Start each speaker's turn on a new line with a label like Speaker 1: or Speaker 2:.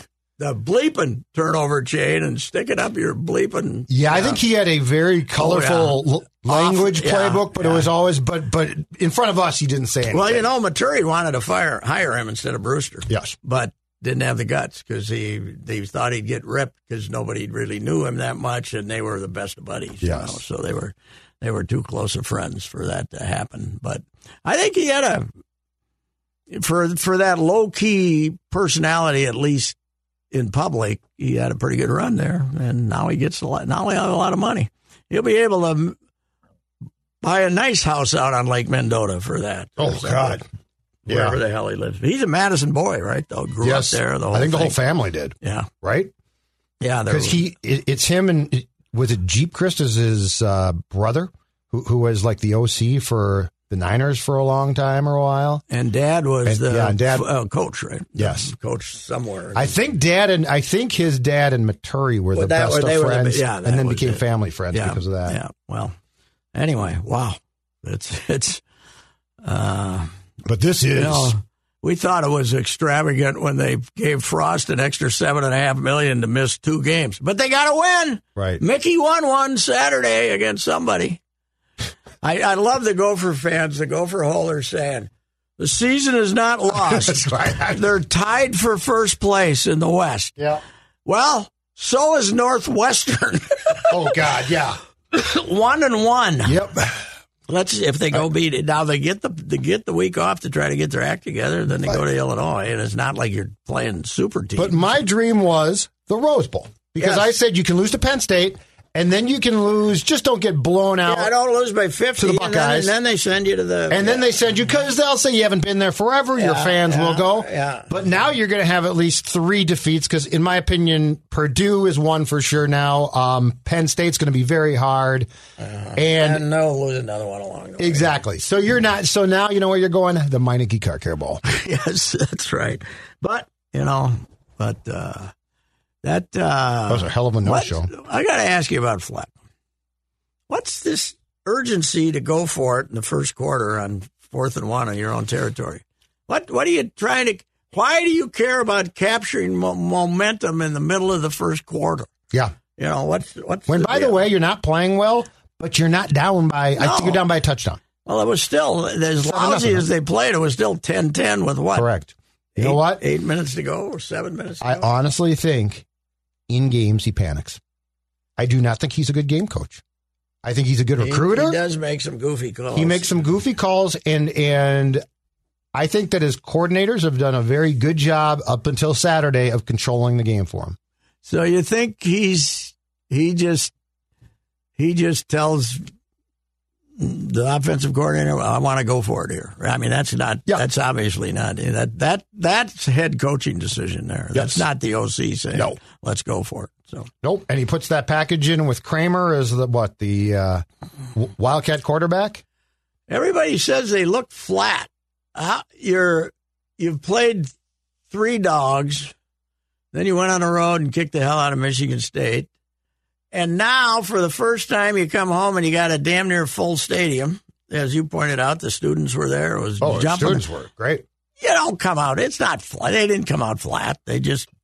Speaker 1: The bleeping turnover chain and stick it up your bleeping.
Speaker 2: Yeah, I think he had a very colorful
Speaker 1: yeah.
Speaker 2: l- language
Speaker 1: Oh, Off- yeah,
Speaker 2: playbook, but
Speaker 1: yeah.
Speaker 2: it was always but but in front of us he didn't say anything.
Speaker 1: Well, you know, Maturi wanted to fire hire him instead of Brewster.
Speaker 2: Yes.
Speaker 1: but didn't have the guts because he they thought he'd get ripped because nobody really knew him that much, and they were the best of buddies. you
Speaker 2: Yes.
Speaker 1: know, so they were they were too close of friends for that to happen. But I think he had a for for that low key personality, at least in public, he had a pretty good run there, and now he gets a lot. Now he has a lot of money. He'll be able to m- buy a nice house out on Lake Mendota for that.
Speaker 2: Oh God.
Speaker 1: Wherever
Speaker 2: Yeah.
Speaker 1: the hell he lives. He's a Madison boy, right? Though grew
Speaker 2: Yes.
Speaker 1: up there. The whole
Speaker 2: I think the
Speaker 1: thing.
Speaker 2: whole family did,
Speaker 1: Yeah,
Speaker 2: right?
Speaker 1: yeah. there
Speaker 2: Because
Speaker 1: was-
Speaker 2: he it, it's him and it- was it Jeep Christ is his uh, brother who who was like the OC for the Niners for a long time or a while.
Speaker 1: and Dad was
Speaker 2: And-
Speaker 1: the
Speaker 2: yeah, and Dad-
Speaker 1: uh, coach, right? Um,
Speaker 2: Yes.
Speaker 1: coach somewhere.
Speaker 2: I think dad and I think his dad and Maturi were
Speaker 1: Well,
Speaker 2: the
Speaker 1: that-
Speaker 2: best
Speaker 1: they
Speaker 2: of
Speaker 1: were the be-
Speaker 2: friends,
Speaker 1: yeah, that
Speaker 2: and then
Speaker 1: was
Speaker 2: became
Speaker 1: it.
Speaker 2: family friends
Speaker 1: yeah,
Speaker 2: because of that.
Speaker 1: Yeah. Well, anyway, wow. It's it's. Uh,
Speaker 2: But this
Speaker 1: you
Speaker 2: is
Speaker 1: know, we thought it was extravagant when they gave Frost an extra seven and a half million to miss two games, but they got to win.
Speaker 2: right.
Speaker 1: Mickey won one Saturday against somebody. I, I love the Gopher fans, the Gopher holders saying, the season is not lost. They're tied for first place in the West.
Speaker 2: Yeah.
Speaker 1: Well, so is Northwestern.
Speaker 2: Oh God. Yeah.
Speaker 1: one and one.
Speaker 2: Yep.
Speaker 1: Let's if they
Speaker 2: Uh,
Speaker 1: go beat it. Now they get the they get the week off to try to get their act together, then they go to Illinois, and it's not like you're playing super team.
Speaker 2: But my dream was the Rose Bowl because
Speaker 1: Yes.
Speaker 2: I said you can lose to Penn State and then you can lose, just don't get blown out.
Speaker 1: I don't lose by fifty.
Speaker 2: To the
Speaker 1: and, then,
Speaker 2: Buckeyes.
Speaker 1: and then they send you to the
Speaker 2: and then they send you because they'll say you haven't been there forever. Your fans will go.
Speaker 1: yeah.
Speaker 2: But now you're going to have at least three defeats because, in my opinion, Purdue is one for sure now. Um, Penn State's going to be very hard.
Speaker 1: Uh,
Speaker 2: and
Speaker 1: and they'll lose another one along the way.
Speaker 2: exactly. So you're not. So now you know where you're going? The Meineke Car Care Bowl.
Speaker 1: yes, that's right. But you know, but uh, that uh,
Speaker 2: That was a hell of a no
Speaker 1: what-
Speaker 2: show.
Speaker 1: I got to ask you about Flap. What's this urgency to go for it in the first quarter on fourth and one on your own territory? What What are you trying to? Why do you care about capturing mo- momentum in the middle of the first quarter?
Speaker 2: Yeah.
Speaker 1: You know what's what's
Speaker 2: When, by the
Speaker 1: deal?
Speaker 2: way, you're not playing well, but you're not down by. I
Speaker 1: No.
Speaker 2: think you're down by a touchdown.
Speaker 1: Well, it was still as
Speaker 2: Seven
Speaker 1: lousy
Speaker 2: nothing.
Speaker 1: as they played. It was still 10-10 with what?
Speaker 2: Correct. You know
Speaker 1: Eight-
Speaker 2: what?
Speaker 1: Eight minutes to go or seven minutes. To
Speaker 2: I
Speaker 1: go?
Speaker 2: honestly think in games he panics. I do not think he's a good game coach. I think he's a good
Speaker 1: He-
Speaker 2: recruiter.
Speaker 1: He,
Speaker 2: He,
Speaker 1: does make some goofy calls.
Speaker 2: makes some goofy calls and and I think that his coordinators have done a very good job up until Saturday of controlling the game for him.
Speaker 1: So you think he's he just he just tells the offensive coordinator, "I want to go for it here." I mean, that's not
Speaker 2: Yeah.
Speaker 1: that's obviously not that that that's head coaching decision there. That's
Speaker 2: Yes.
Speaker 1: not the OC saying,
Speaker 2: No.
Speaker 1: let's go for it." So
Speaker 2: Nope. And he puts that package in with Kramer as the what the uh, w- Wildcat quarterback.
Speaker 1: everybody says they look flat. How, you're you've played three dogs, then you went on the road and kicked the hell out of Michigan State, and now for the first time you come home and you got a damn near full stadium. As you pointed out, the students were there. It was jumping.
Speaker 2: Oh, students were great.
Speaker 1: You don't come out. It's not flat. They didn't come out flat. They just